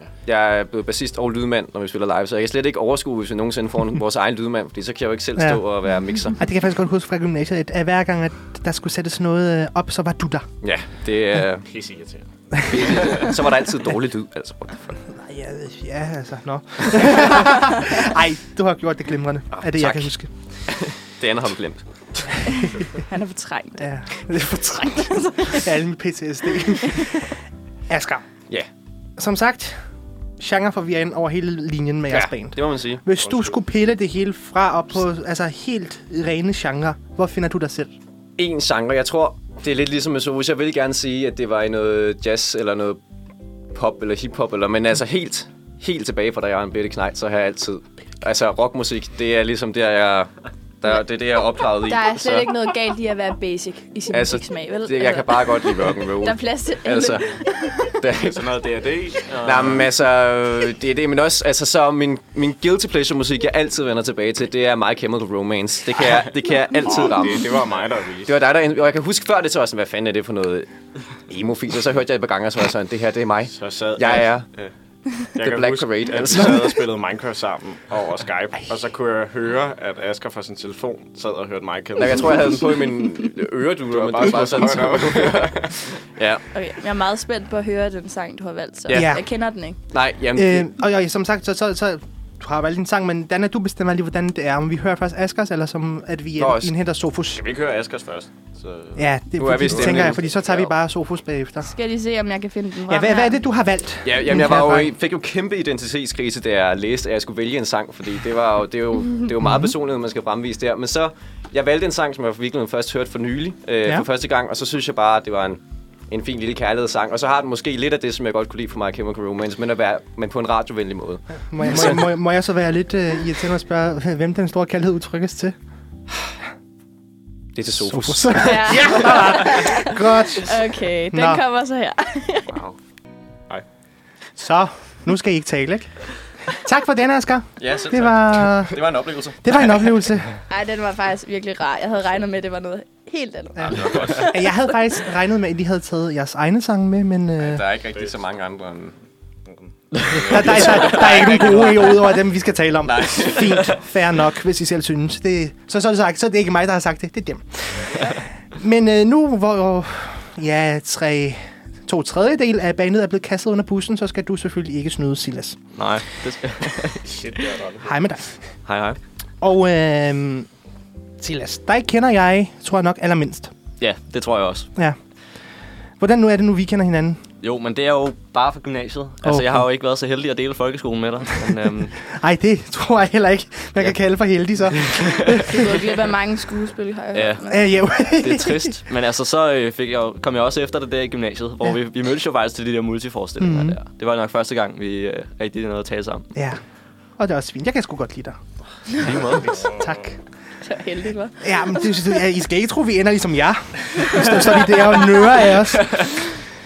Ja. Jeg er blevet bassist og lydmand, når vi spiller live, så jeg kan slet ikke overskue, hvis vi nogensinde får en- vores egen lydmand, fordi så kan jeg jo ikke selv Ja. stå og være mixer. Og det kan jeg faktisk godt huske fra gymnasiet, at at hver gang, at der skulle sættes noget øh, op, så var du der. Ja, det er... Pisse irriterende. Så var der altid dårlig lyd, altså. What the fuck? Nej, ja, ja altså, nå. Ej, du har gjort det glimrende, Ah, er det, jeg tak. kan huske. Det andet har vi glemt. Han er fortrængt. Ja, det er fortrængt. Af alle mine PTSD. Asger, Ja. som sagt, genre for vi er inde over hele linjen med jeres band. det må man sige. Hvis du skulle pille det hele fra op på altså helt rene genre, hvor finder du dig selv? En genre, jeg tror, det er lidt ligesom med Sofus. Jeg vil gerne sige, at det var i noget jazz eller noget pop eller hiphop, eller, men altså helt, helt tilbage fra da jeg var en bitte knægt, så har jeg altid... Altså rockmusik, det er ligesom der, jeg... Der, det er det, jeg er opdraget i. Der er slet så, ikke noget galt i at være basic i sin altså, altså, musiksmag, vel? det, jeg kan bare godt lide rock'n'roll. Der er plads til alle. Altså, der, Sådan noget D&D. og- Nej, men altså, øh, det er det, men også, altså, så min, min guilty pleasure musik, jeg altid vender tilbage til, det er My Chemical Romance. Det kan jeg, det kan jeg altid ramme. Det, det var mig, der viste. Det var dig, der... ind- Og jeg kan huske før det, så var jeg sådan, hvad fanden er det for noget emo -fis? Og så hørte jeg et par gange, og så var jeg sådan, det her, det er mig. Så sad Jeg er jeg The kan Black huske, Parade, at vi altså. sad og spillede Minecraft sammen over Skype, og så kunne jeg høre, at Asger fra sin telefon sad og hørte Michael. Nå, jeg tror, jeg havde den på i min øreduer, men det var bare sådan... Så... Ja. Okay, jeg er meget spændt på at høre den sang, du har valgt. Så. Ja. Jeg kender den ikke. Nej, jamen... Øh, det- og, og som sagt, så, så, så du har valgt en sang, men Dana, du bestemmer lige, hvordan det er. Om vi hører først Askers, eller som, at vi Nå, s- indhenter Sofus. Kan vi ikke høre Askers først? Så... Ja, det Nu er vi i fordi, tænker stemningen. jeg, fordi så tager vi Ja. bare Sofus bagefter. Skal de se, om jeg kan finde den Ja, hvad, hvad er det, du har valgt? Ja, min jamen, jeg var kære jo, dreng? i- fik jo kæmpe identitetskrise, da jeg læste, at jeg skulle vælge en sang, fordi det, var jo, det, er, jo, det er jo Mhm. meget personlighed, man skal fremvise der. Men så, jeg valgte en sang, som jeg virkelig først hørte for nylig, øh, Ja. ja. for første gang, og så synes jeg bare, at det var en, en fin lille kærlighedssang. Og så har den måske lidt af det, som jeg godt kunne lide fra My Chemical Romance, men, at være, men på en radiovenlig måde. Må jeg, må, jeg, må, jeg, må jeg så være lidt uh, irriterende og spørge, hvem den store kaldhed udtrykkes til? Det er til Sofus. Sofus. Ja. Godt. Okay, den Nå. kommer så her. Så, nu skal I ikke tale, ikke? Tak for den, Asger. Ja, selv Det var, det var en oplevelse. det var en oplevelse. Ej, den var faktisk virkelig rar. Jeg havde regnet med, at det var noget helt andet. Ja. Jeg havde faktisk regnet med, at I havde taget jeres egne sange med, men... Uh, Der er ikke rigtig så mange andre end Der, der, der, der er ikke nogen gode ikke ud over dem, vi skal tale om. Nej. Fint, fair nok, hvis I selv synes. Det, så, så, er det sagt, så er det ikke mig, der har sagt det. Det er dem. Men øh, nu, hvor ja, tre, to tredjedel af bandet er blevet kastet under bussen, så skal du selvfølgelig ikke snyde, Silas. Nej, det skal Hej med dig. Hej, hej. Og øh, Silas, dig kender jeg, tror jeg nok, allermindst. Ja, det tror jeg også. Ja. Hvordan nu er det nu, vi kender hinanden? Jo, men det er jo bare fra gymnasiet. Altså, jeg har jo ikke været så heldig at dele folkeskolen med dig. Men, øhm, Ej, det tror jeg heller ikke, man kan kalde for heldig, så. Det går glip af mange skuespil, har jeg Ja. hørt. Æh, Øh, jo. det er trist. Men altså, så øh, fik jeg, jo- kom jeg også efter det der i gymnasiet, hvor vi, vi mødtes jo faktisk til de der multiforestillinger Mhm. mm. der. Det var nok første gang, vi øh, rigtig nåede at tale sammen. Ja. Og det er også fint. Jeg kan sgu godt lide dig. Lige måde. Tak. Så heldigt, hva'? Ja, men det, det, ja, I skal ikke tro, vi ender ligesom jer. Så står vi der og nører af os.